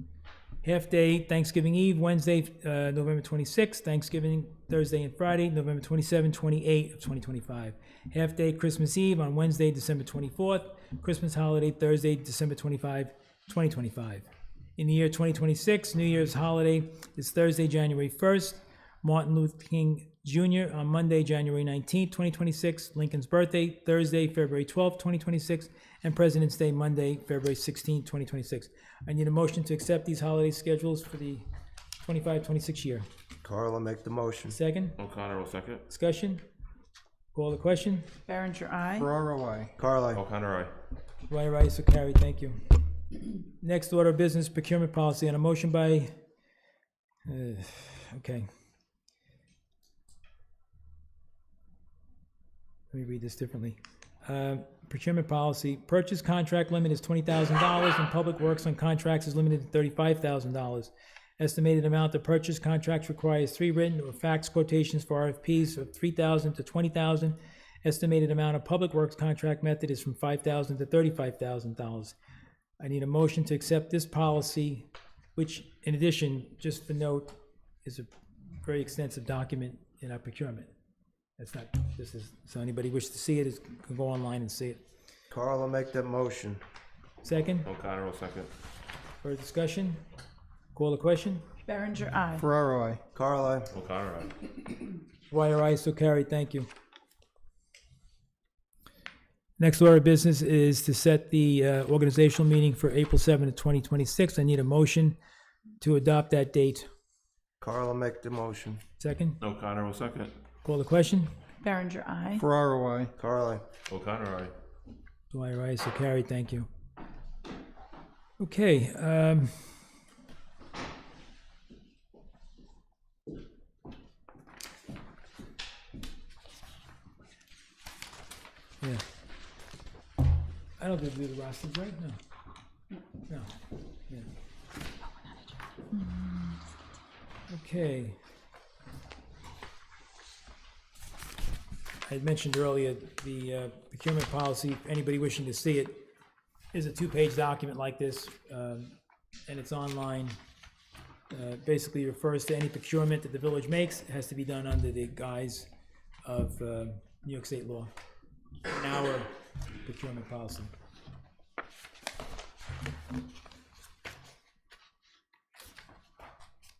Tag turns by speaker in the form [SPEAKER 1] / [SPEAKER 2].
[SPEAKER 1] Half day Thanksgiving Eve, Wednesday, uh, November 26th, Thanksgiving Thursday and Friday, November 27, 28 of 2025. Half day Christmas Eve on Wednesday, December 24th, Christmas holiday Thursday, December 25, 2025. In the year 2026, New Year's holiday is Thursday, January 1st, Martin Luther King Jr. on Monday, January 19th, 2026, Lincoln's birthday Thursday, February 12th, 2026, and President's Day Monday, February 16th, 2026. I need a motion to accept these holiday schedules for the 25-26 year.
[SPEAKER 2] Carl, I'll make the motion.
[SPEAKER 1] Second,
[SPEAKER 3] O'Connor will second.
[SPEAKER 1] discussion? Call the question?
[SPEAKER 4] Berenger, aye.
[SPEAKER 5] Ferraro, I.
[SPEAKER 2] Carl, I,
[SPEAKER 3] O'Connor, aye.
[SPEAKER 1] Dwyer, aye, so carried. Thank you. Next order of business procurement policy and a motion by, uh, okay. Let me read this differently. Uh, Procurement policy, purchase contract limit is twenty thousand dollars and public works on contracts is limited to thirty-five thousand dollars. Estimated amount of purchase contracts requires three written or fax quotations for RFPs of three thousand to twenty thousand. Estimated amount of public works contract method is from five thousand to thirty-five thousand dollars. I need a motion to accept this policy, which in addition, just for note, is a very extensive document in our procurement. That's not, this is, so anybody wish to see it, is, can go online and see it.
[SPEAKER 2] Carl, I'll make that motion.
[SPEAKER 1] Second,
[SPEAKER 3] O'Connor will second.
[SPEAKER 1] further discussion? Call the question?
[SPEAKER 4] Berenger, aye.
[SPEAKER 5] Ferraro, I.
[SPEAKER 2] Carl, I.
[SPEAKER 3] O'Connor, aye.
[SPEAKER 1] Dwyer, aye, so carried, thank you. Next order of business is to set the uh, organizational meeting for April seventh, twenty twenty-six. I need a motion to adopt that date.
[SPEAKER 2] Carl, I'll make the motion.
[SPEAKER 1] Second,
[SPEAKER 3] O'Connor will second.
[SPEAKER 1] call the question?
[SPEAKER 4] Berenger, aye.
[SPEAKER 5] Ferraro, I.
[SPEAKER 2] Carl, I.
[SPEAKER 3] O'Connor, aye.
[SPEAKER 1] Dwyer, aye, so carried, thank you. Okay, um. Yeah. I don't think we do the rosters, right? No. No. Yeah. Okay. I had mentioned earlier, the uh, procurement policy, if anybody wishing to see it, is a two-page document like this, um, and it's online. Uh, Basically refers to any procurement that the village makes, it has to be done under the guise of uh, New York State law, and our procurement policy.